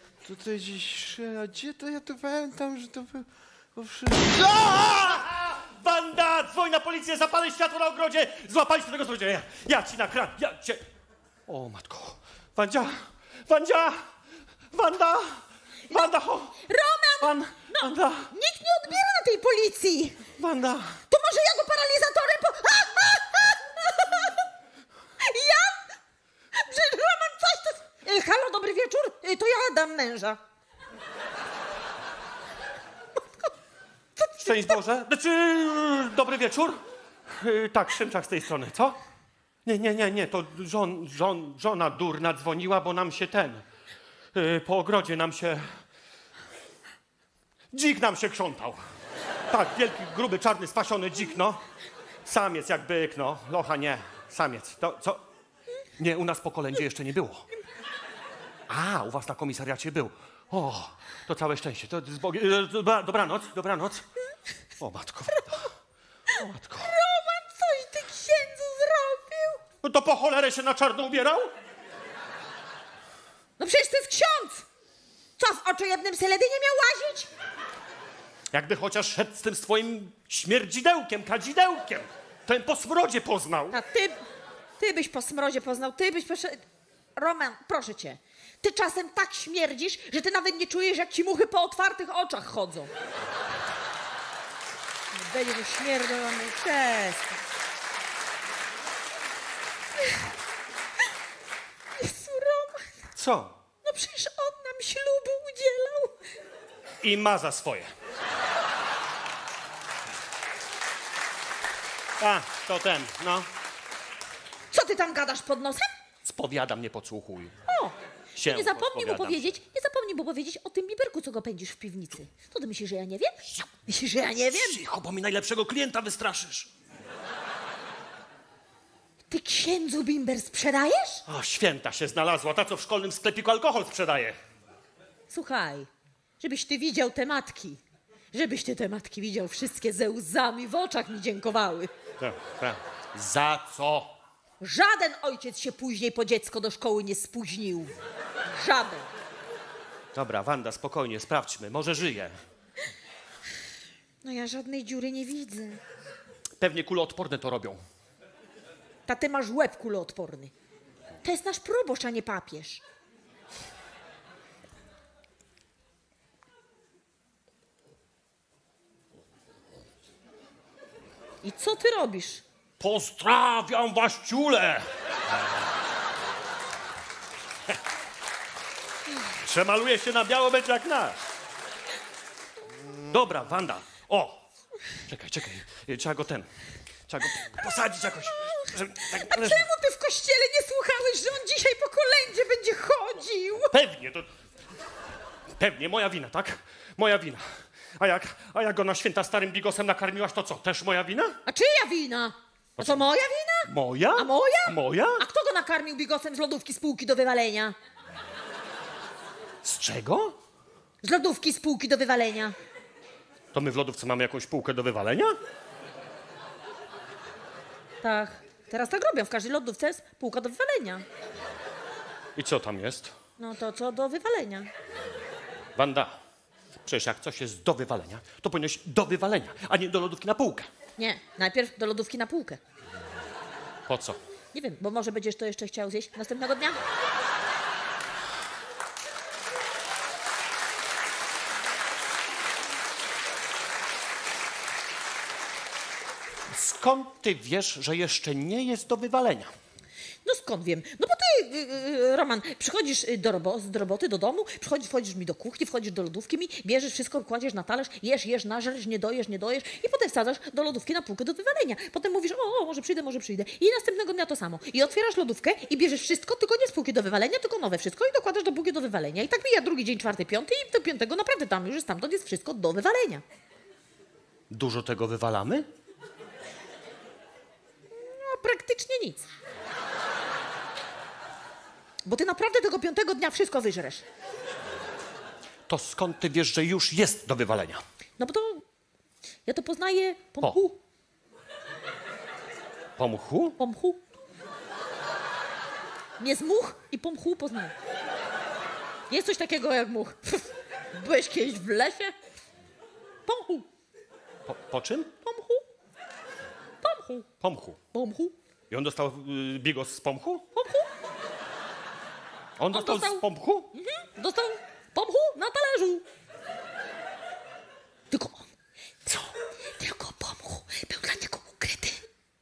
tutaj gdzieś szedł. A gdzie to? Ja to pamiętam, że to było... było wszystko... Banda! Dzwoń na policję, zapalaj światło na ogrodzie! Złapaliśmy tego złodzieja! Ja ci nakradł, ja cię... O matko! Wandzia! Wandzia! Wanda! Wanda, ho! Roman! Wan... Wanda! Nikt nie odbiera na tej policji! Wanda! To może ja go paralizatorem po... Ja? Że Roman coś to... E, halo, dobry wieczór. E, to ja dam męża. Szczęść Boże! Znaczy, dobry wieczór? Yy, tak, Szymczak z tej strony, co? Nie, nie, nie, nie, to żon, żon, żona durna dzwoniła, bo nam się ten... Po ogrodzie nam się... Dzik nam się krzątał. Tak, wielki, gruby, czarny, spasiony dzik, no. Samiec jak byk, no. Locha nie, samiec. To co? Nie, u nas po kolędzie jeszcze nie było. A, u was na komisariacie był. O, to całe szczęście. To z Bogi... e, Dobra, dobranoc, dobranoc. O matko. O matko. Roman, coś ty księdzu zrobił? No to po cholerę się na czarno ubierał? No przecież to jest ksiądz! Co, w oczy jednym seledy nie miał łazić? Jakby chociaż szedł z tym swoim śmierdzidełkiem, kadzidełkiem. Ten po smrodzie poznał. A ty, ty byś po smrodzie poznał, ty byś poszedł... Roman, proszę cię, ty czasem tak śmierdzisz, że ty nawet nie czujesz, jak ci muchy po otwartych oczach chodzą. Będzie to śmierdolony, przestań. Jezu, Roman, Co? no przecież on nam ślubu udzielał. I ma za swoje. A, to ten, no. Co ty tam gadasz pod nosem? Spowiadam, nie podsłuchuj. Się nie zapomnij mu powiedzieć, nie zapomnij mu powiedzieć o tym biberku, co go pędzisz w piwnicy. To ty myślisz, że ja nie wiem? Myślisz, że ja nie wiem? Cicho, bo mi najlepszego klienta wystraszysz. Ty księdzu bimber sprzedajesz? O, święta się znalazła, ta co w szkolnym sklepiku alkohol sprzedaje. Słuchaj, żebyś ty widział te matki. Żebyś ty te matki widział, wszystkie ze łzami w oczach mi dziękowały. Tak, tak. Za co? Żaden ojciec się później po dziecko do szkoły nie spóźnił. Żaden. Dobra, Wanda, spokojnie, sprawdźmy, może żyje. No ja żadnej dziury nie widzę. Pewnie kuloodporne to robią. Ta ty masz łeb kuloodporny. To jest nasz proboszcz, a nie papież. I co ty robisz? Pozdrawiam was, ciule! Przemaluje się na biało, będzie jak nasz. Dobra, Wanda. O! Czekaj, czekaj. Trzeba go ten. Trzeba go posadzić jakoś. Żeby, tak, A czemu ty w kościele nie słuchałeś, że on dzisiaj po kolędzie będzie chodził? Pewnie, to. Pewnie, moja wina, tak? Moja wina. A jak, a jak go na święta starym bigosem nakarmiłaś, to co? Też moja wina? A czyja wina? A to moja wina? Moja? A moja? Moja? A kto go nakarmił bigosem z lodówki spółki do wywalenia? Z czego? Z lodówki spółki do wywalenia. To my w lodówce mamy jakąś półkę do wywalenia? Tak. Teraz tak robią. W każdej lodówce jest półka do wywalenia. I co tam jest? No to co do wywalenia. Wanda, przecież jak coś jest do wywalenia, to powinieneś do wywalenia, a nie do lodówki na półkę. Nie, najpierw do lodówki na półkę. Po co? Nie wiem, bo może będziesz to jeszcze chciał zjeść następnego dnia? Skąd ty wiesz, że jeszcze nie jest do wywalenia? No skąd wiem? No bo ty, y, y, Roman, przychodzisz y, do, robo, z roboty do domu, przychodzisz, wchodzisz mi do kuchni, wchodzisz do lodówki mi, bierzesz wszystko, kładziesz na talerz, jesz, jesz, nażerz, nie dojesz, nie dojesz i potem wsadzasz do lodówki na półkę do wywalenia. Potem mówisz, o, o, może przyjdę, może przyjdę. I następnego dnia to samo. I otwierasz lodówkę i bierzesz wszystko, tylko nie z półki do wywalenia, tylko nowe wszystko i dokładasz do półki do wywalenia. I tak mija drugi dzień, czwarty, piąty i do piątego naprawdę tam już jest stamtąd jest wszystko do wywalenia. Dużo tego wywalamy? No, praktycznie nic. Bo ty naprawdę tego piątego dnia wszystko wyżresz. To skąd ty wiesz, że już jest do wywalenia? No bo to ja to poznaję po Po. mchu. Po mchu? Po mchu. Nie z much i po mchu poznaję. Jest coś takiego jak much. Byłeś kiedyś w lesie? Po mchu, Po, po czym? po mchu, po mchu, Pomchu. po mchu, I on dostał y, bigos z pomchu? po mchu. On dostał, dostał- z pomchu? Mhm. Dostał po mchu na talerzu. Tylko on. Co? Tylko po mchu był dla niego ukryty.